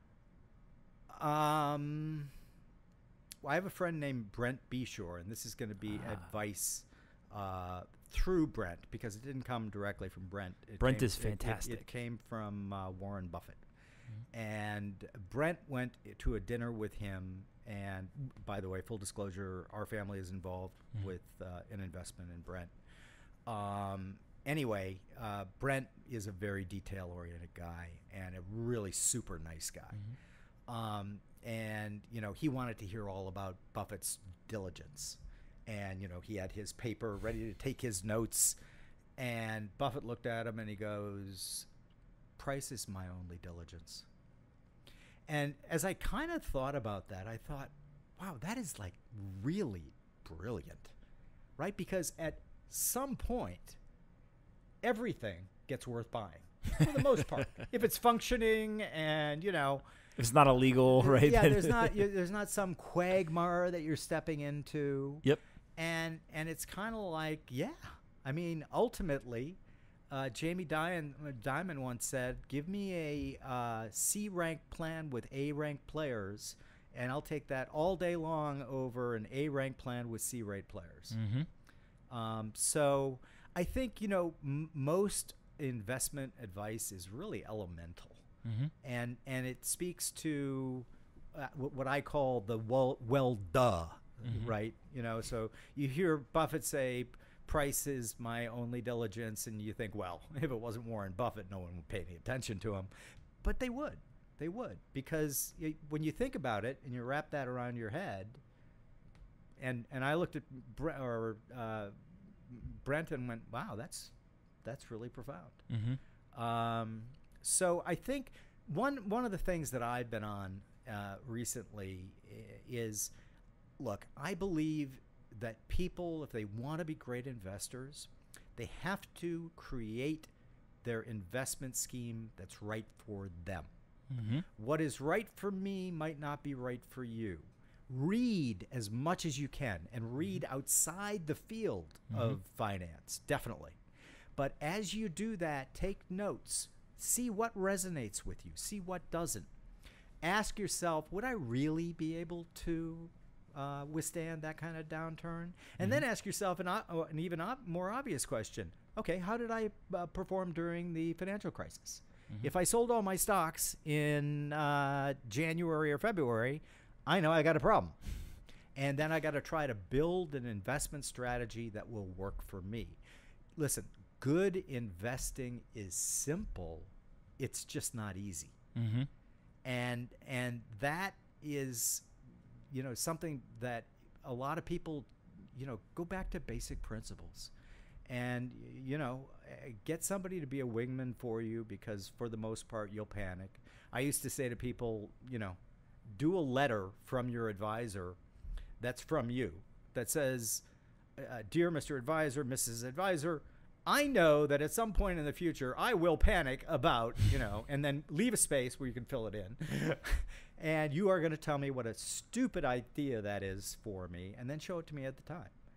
Hmm. Um, well, I have a friend named Brent Beshore, and this is going to be Ah. advice uh, through Brent because it didn't come directly from Brent. It Brent came- is it- it- It, came from uh, Warren Buffett. Mm-hmm. And Brent went to a dinner with him. And by the way, full disclosure, our family is involved Mhm. with uh, an investment in Brent. Um, anyway, uh, Brent is a very detail oriented guy and a really super nice guy. Mm-hmm. Um, and, you know, he wanted to hear all about Buffett's diligence. And, you know, he had his paper ready to take his notes. And Buffett looked at him and he goes, Price is my only diligence. And as I kind of thought about that, I thought, wow, that is like really brilliant, right? Because at some point, everything gets worth buying for the most part. if it's functioning and, you know, It's not illegal, right? yeah, there's not there's not some quagmire that you're stepping into. Yep. And and it's kind of like, yeah. I mean, ultimately, uh, Jamie Dimon, Diamond once said, "Give me a uh, C rank plan with A rank players, and I'll take that all day long over an A rank plan with C rate players." Mm-hmm. Um, so I think you know m- most investment advice is really elemental Mm-hmm. and and it speaks to uh, what I call the well well duh, Mhm. right? You know, so you hear Buffett say price is my only diligence and you think, well, if it wasn't Warren Buffett, no one would pay any attention to him. But they would. They would because when you think about it and you wrap that around your head and and I looked at Bre- or uh, Brent and went, "Wow, that's that's really profound." Mm-hmm. Um, so I think one one of the things that I've been on uh, recently is, look, I believe that people, if they want to be great investors, they have to create their investment scheme that's right for them. Mm-hmm. What is right for me might not be right for you. Read as much as you can and read outside the field of finance, definitely. But as you do that, take notes. See what resonates with you, see what doesn't. Ask yourself, would I really be able to uh, withstand that kind of downturn? And then ask yourself an, o- an even ob- more obvious question okay, how did I uh, perform during the financial crisis? If I sold all my stocks in uh, January or February, I know I got a problem. And then I got to try to build an investment strategy that will work for me. Listen, good investing is simple, it's just not easy. Mm-hmm. And and that is you know something that a lot of people you know go back to basic principles. And you know get somebody to be a wingman for you because for the most part you'll panic. I used to say to people you know do a letter from your advisor that's from you that says uh, dear mr advisor mrs advisor i know that at some point in the future i will panic about you know and then leave a space where you can fill it in. And you are going to tell me what a stupid idea that is for me and then show it to me at the time.